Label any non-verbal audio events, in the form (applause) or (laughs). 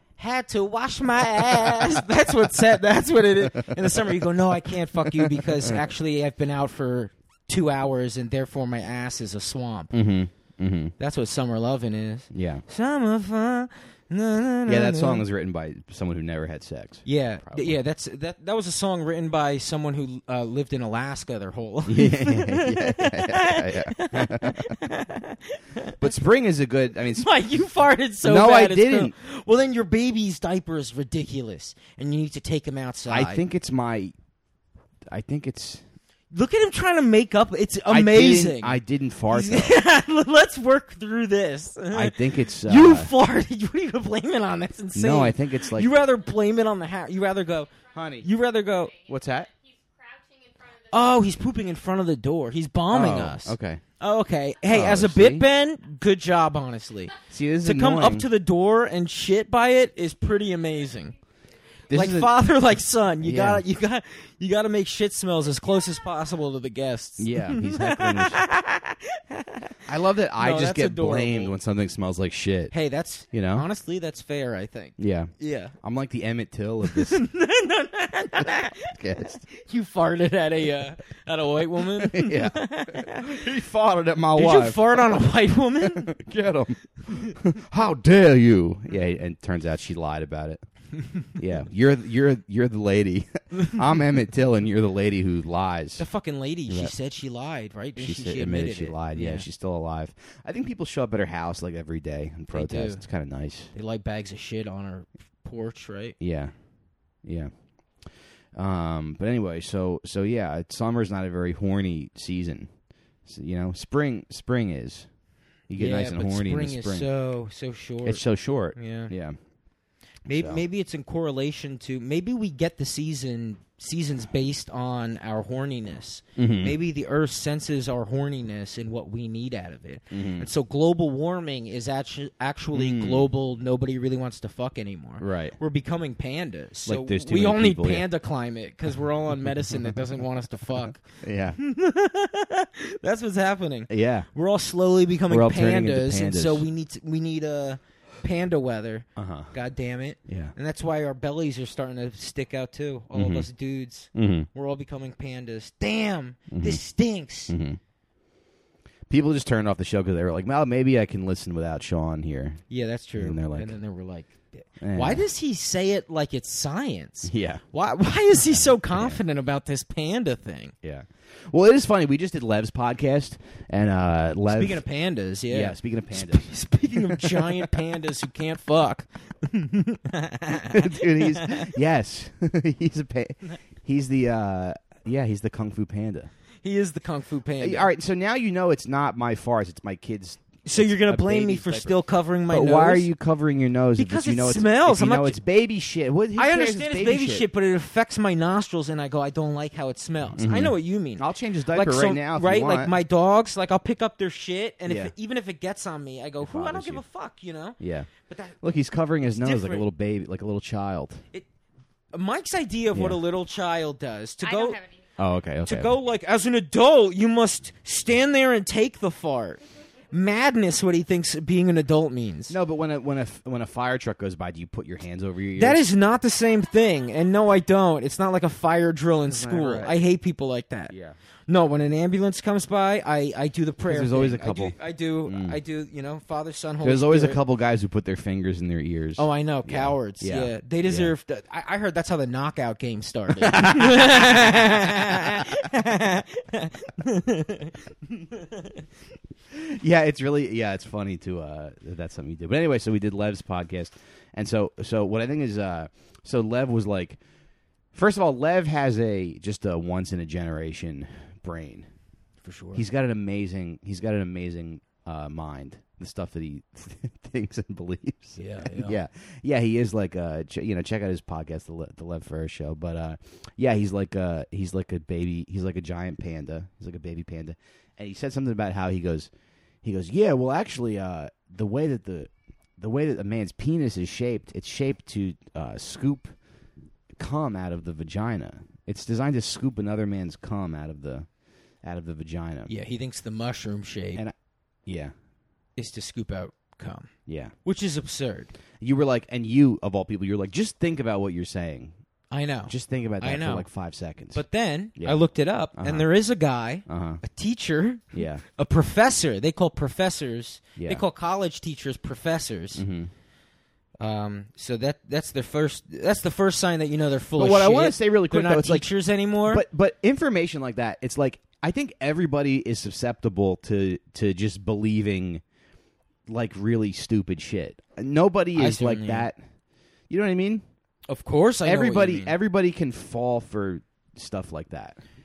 Had to wash my ass. (laughs) That's what said. That's what it is. In the summer, you go, no, I can't fuck (laughs) you because actually I've been out for two hours and therefore my ass is a swamp. mm-hmm. Mm-hmm. That's what summer lovin' is. yeah, Summer fun. na, na, na, yeah. That na. song was written by someone who never had sex. (laughs) Yeah, th- Probably. yeah. That's that. That was a song written by someone who uh, lived in Alaska their whole (laughs) life. yeah, yeah, yeah, yeah, yeah. (laughs) but spring is a good. I mean, sp- Mike, you farted so No, I bad, it's didn't. gross. Well, then your baby's diaper is ridiculous, and you need to take him outside. I think it's my. I think it's Look at him trying to make up. It's I didn't- amazing. I didn't, fart. (laughs) though. Let's work through this. I think it's. Uh, (laughs) you farted. (laughs) What are you gonna blame it on? That's insane. No, I think it's like. you rather blame it on the hat. You rather go, honey. you rather go. what's that? He's crouching in front of the Oh, he's pooping in front of the door. He's bombing Oh, us. Okay. Oh, okay. Hey, Oh, as a see? bit, Ben, good job, honestly. See, this is to come up annoying. to the door and shit by it is pretty amazing. This like is a- father, (laughs) like son. You Yeah. gotta, you gotta, you gotta make shit smells as close as possible to the guests. Yeah, (laughs) he's heckling. the shit. I love that I No, just that's get adorable. blamed when something smells like shit. Hey, that's You know? Honestly, that's fair. I think. Yeah. Yeah. I'm like the Emmett Till of this podcast. (laughs) (laughs) You farted at a uh, at a white woman. Did Yeah. (laughs) he farted at my you fart on a (laughs) white woman? Get him. (laughs) How dare you? Yeah, and it turns out she lied about (laughs) it. Yeah, you're you're you're the lady. I'm Emmett Till, and you're the lady who lies. the fucking lady. She Yeah. said she lied, right? She, said, admitted, she it. lied. Yeah, she's still alive. I think people show up at her house like every day and protest. do. It's kind of nice. They light bags of shit on her porch, right? Yeah, yeah. Um, but anyway, so so yeah, it- summer's not a very horny season. So, you know, spring spring is. You get yeah, nice and but horny spring in the is spring. so so short. it's so short. yeah. Yeah. Maybe So- maybe it's in correlation to maybe we get the season seasons based on our horniness. Mhm. Maybe the earth senses our horniness and what we need out of it. And so global warming is actu- actually Mm-hmm. Mm. global nobody really wants to fuck anymore. (laughs) Right. We're becoming pandas. So Like, there's too we many all need people, yeah. panda climate cuz we're all on medicine that doesn't want us to fuck. (laughs) Yeah. That's what's happening. yeah. We're all slowly becoming We're all turning into pandas, and so pandas. we need to, we need a panda weather. Uh huh. God damn it. Yeah. And that's why our bellies are starting to stick out too. All Mhm. of us dudes, Mm we're all becoming pandas. Damn, Mm-hmm. this stinks. hmm. Mm hmm. People just turned off the show because they were like, well, maybe I can listen without Sean (laughs) here. Yeah, that's true. And they're like- then they were like, Eh. why does he say it like it's science? Yeah. Why? Why is (laughs) he so confident about this panda thing? Yeah. Well, it is funny. We just did Lev's podcast, and uh, Lev. Speaking of pandas, yeah. yeah. speaking of pandas. Speaking of giant (laughs) pandas who can't fuck, (laughs) Dude, he's. Yes. (laughs) he's a. Pa- he's the. Uh, yeah, he's the Kung Fu Panda. he is the kung fu panda. All right, so now you know it's not my farts, it's my kids. So you're gonna a blame me baby's for diaper. still covering my but nose? why are you covering your nose if it's- Because you it know it's- If smells. you I'm not know ju- it's baby shit. What, who I cares understand if it's baby shit. but it affects my nostrils, and I go, I don't like how it smells. I know what you mean. Mm-hmm. I'll change his diaper like right so- now. If right? you Like want. my dogs, like I'll pick up their shit, and Yeah. if it, even if it gets on me, I go, "Who? I don't bothers give you. a fuck," you know. Yeah. But that Look, he's covering his nose like a different. little baby, like a little child. it, Mike's idea of what Yeah. a little child does to I go don't have any. Oh, okay. to Okay. go like as an adult, you must stand there and take the fart. Madness, what he thinks being an adult means. No, but when a when a when a fire truck goes by, do you put your hands over your ears? That is not the same thing. And no, I don't. It's not like a fire drill in school. right? I hate people like that. Yeah. No, when an ambulance comes by, I, I do the prayer. there's always thing. a couple. Mm. I do. I do, I do, You know, Father, Son, Holy. There's always a Spirit. couple guys who put their fingers in their ears. Oh, I know, cowards. Yeah. Yeah, Yeah. they deserve. th- I, I heard that's how the knockout (laughs) game started. (laughs) yeah, it's really yeah, it's funny to uh that that's something you do. But anyway, so we did Lev's podcast. And so so what I think is uh so Lev was like first of all, Lev has a just a once in a generation brain. For sure. He's got an amazing he's got an amazing uh mind. The stuff that he (laughs) thinks and believes. (laughs) Yeah, yeah, yeah, He is like uh, ch- you know, check out his podcast, the, Le- the Lev Ferrer Show. But uh, yeah, he's like uh, he's like a baby. He's like a giant panda. He's like a baby panda, and he said something about how he goes, he goes, yeah. Well, actually, uh, the way that the the way that a man's penis is shaped, it's shaped to uh, scoop cum out of the vagina. It's designed to scoop another man's cum out of the out of the vagina. yeah, he thinks the mushroom shape And- yeah, is to scoop out cum, yeah. which is absurd. You were like, and you of all people, you're like, just think about what you're saying. I know. Just think about I that for know. like five seconds. but then Yeah. I looked it up, Uh-huh. and there is a guy, uh huh. a teacher, (laughs) Yeah. a professor. They call professors. Yeah. They call college teachers professors. Mhm. Um, so that that's their first. That's the first sign that you know they're full But of what I shit. wanna say really quick, they're not though, it's like- teachers anymore. But but information like that, it's like I think everybody is susceptible to to just believing like really stupid shit. Nobody I is see what like you mean. that. You know what I mean? of course, I know what you everybody mean. everybody can fall for stuff like that.